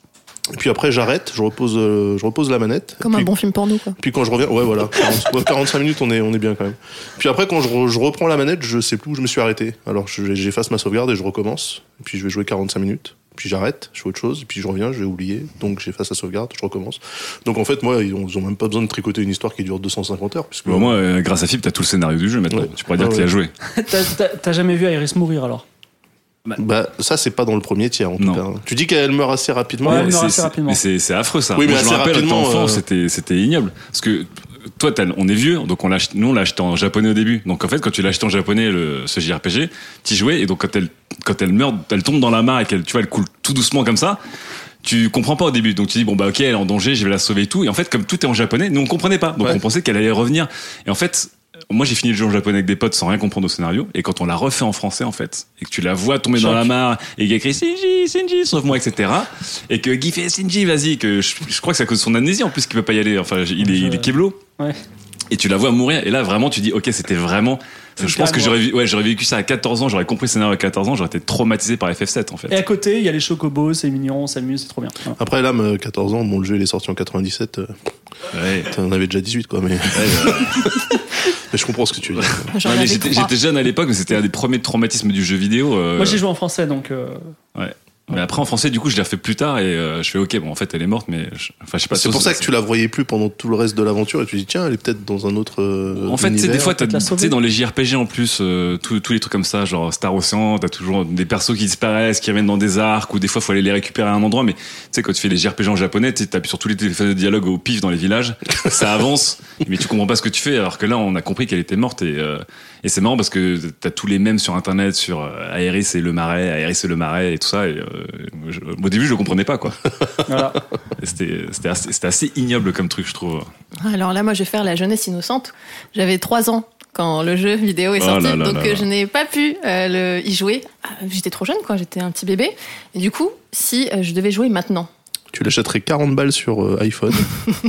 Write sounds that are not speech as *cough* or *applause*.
Et puis après, j'arrête, je repose, euh, je repose la manette. Comme un Puis- bon film porno, quoi. Puis quand je reviens, ouais voilà, 40 ouais, 45 minutes, on est, on est bien quand même. Puis après, quand je, re- je reprends la manette, je sais plus où je me suis arrêté. Alors je- j'efface ma sauvegarde et je recommence. Et puis je vais jouer 45 minutes. Puis j'arrête, je fais autre chose. Et puis je reviens, j'ai oublié. Donc j'efface la sauvegarde, je recommence. Donc en fait, moi, ils ont, ils ont même pas besoin de tricoter une histoire qui dure 250 heures. Puisque Au moins, euh, grâce à Fibre, t'as tout le scénario du jeu maintenant. Ouais. Tu pourrais dire Ah que tu ouais. as joué. T'as- T'as t'as jamais vu Iris mourir alors bah, ça, c'est pas dans le premier tiers en tout Non. cas. hein. Tu dis qu'elle meurt assez rapidement. Ouais, elle Mais meurt c'est- assez c'est- rapidement. Mais c'est c'est affreux ça. Oui, mais Moi, je me assez rappelle, rapidement, étant enfant, euh, c'était c'était ignoble. Parce que toi, t'as- on est vieux, donc on l'a acheté- nous on l'a acheté en japonais au début. Donc en fait, quand tu l'as acheté en japonais, le, ce JRPG, t'y jouais, et donc quand elle, quand elle meurt, elle tombe dans la mare et qu'elle, tu vois, elle coule tout doucement comme ça. Tu comprends pas au début, donc tu dis bon bah ok elle est en danger, je vais la sauver et tout. Et en fait comme tout est en japonais, nous on comprenait pas, donc Ouais. on pensait qu'elle allait revenir. Et en fait, moi j'ai fini le jeu en japonais avec des potes sans rien comprendre au scénario. Et quand on l'a refait en français en fait, et que tu la vois tomber dans Choc. la mare et qu'il y a écrit Shinji, Shinji, sauve-moi, etc. Et que Guy fait Shinji, vas-y, que je, je crois que c'est à cause de son amnésie en plus qu'il peut pas y aller. Enfin, il est, Je- il est keblo. Ouais. Et tu la vois mourir. Et là vraiment tu dis ok c'était vraiment. Je pense que Carrément. j'aurais vi- ouais, j'aurais vécu ça à 14 ans, j'aurais compris le scénario à 14 ans, j'aurais été traumatisé par FF7 en fait. Et à côté, il y a les chocobos, c'est mignon, on s'amuse, c'est trop bien. Euh. Voilà. Après, là, me- 14 ans, bon, le jeu, il est sorti en 97. euh, Ouais. T'en avais déjà 18, quoi, mais, *laughs* Ouais, ouais. *laughs* mais je comprends ce que tu veux dire. J'en Non, mais avais j'étais trois. j'étais jeune à l'époque, mais c'était un des premiers traumatismes du jeu vidéo. euh, Moi, j'ai joué en français, donc. euh, mais après en français, du coup, je l'ai refait plus tard et euh, je fais ok, bon en fait elle est morte, mais je- enfin je sais pas. C'est pour ça que tu la voyais plus pendant tout le reste de l'aventure et tu dis tiens elle est peut-être dans un autre. euh, En fait, tu sais, univers. des fois, peut t'as- la tu sauver. sais, dans les JRPG en plus, euh, tous tous les trucs comme ça, genre Star Ocean, t'as toujours des persos qui disparaissent, qui reviennent dans des arcs, ou des fois, faut aller les récupérer à un endroit, mais tu sais, quand tu fais les JRPG en japonais, tu sais, t'appuies sur tous les téléphones de dialogue au pif dans les villages, ça avance, mais tu comprends pas ce que tu fais, alors que là, on a compris qu'elle était morte, et, euh, et c'est marrant parce que t'as tous les mêmes sur internet, sur euh, Aéris et le marais, Aéris et le marais, et tout ça, et euh, je- au début, je le comprenais pas, quoi. *laughs* voilà. Et C'était c'était assez, c'était assez ignoble comme truc, je trouve. Alors là, moi, je vais faire la jeunesse innocente. J'avais 3 ans quand le jeu vidéo est Oh sorti. là là donc là euh, là. je n'ai pas pu euh, le- y jouer. Ah, J'étais trop jeune, quoi. J'étais un petit bébé. Et du coup, si euh, je devais jouer maintenant, Tu l'achèterais 40 balles sur euh, *laughs* iPhone,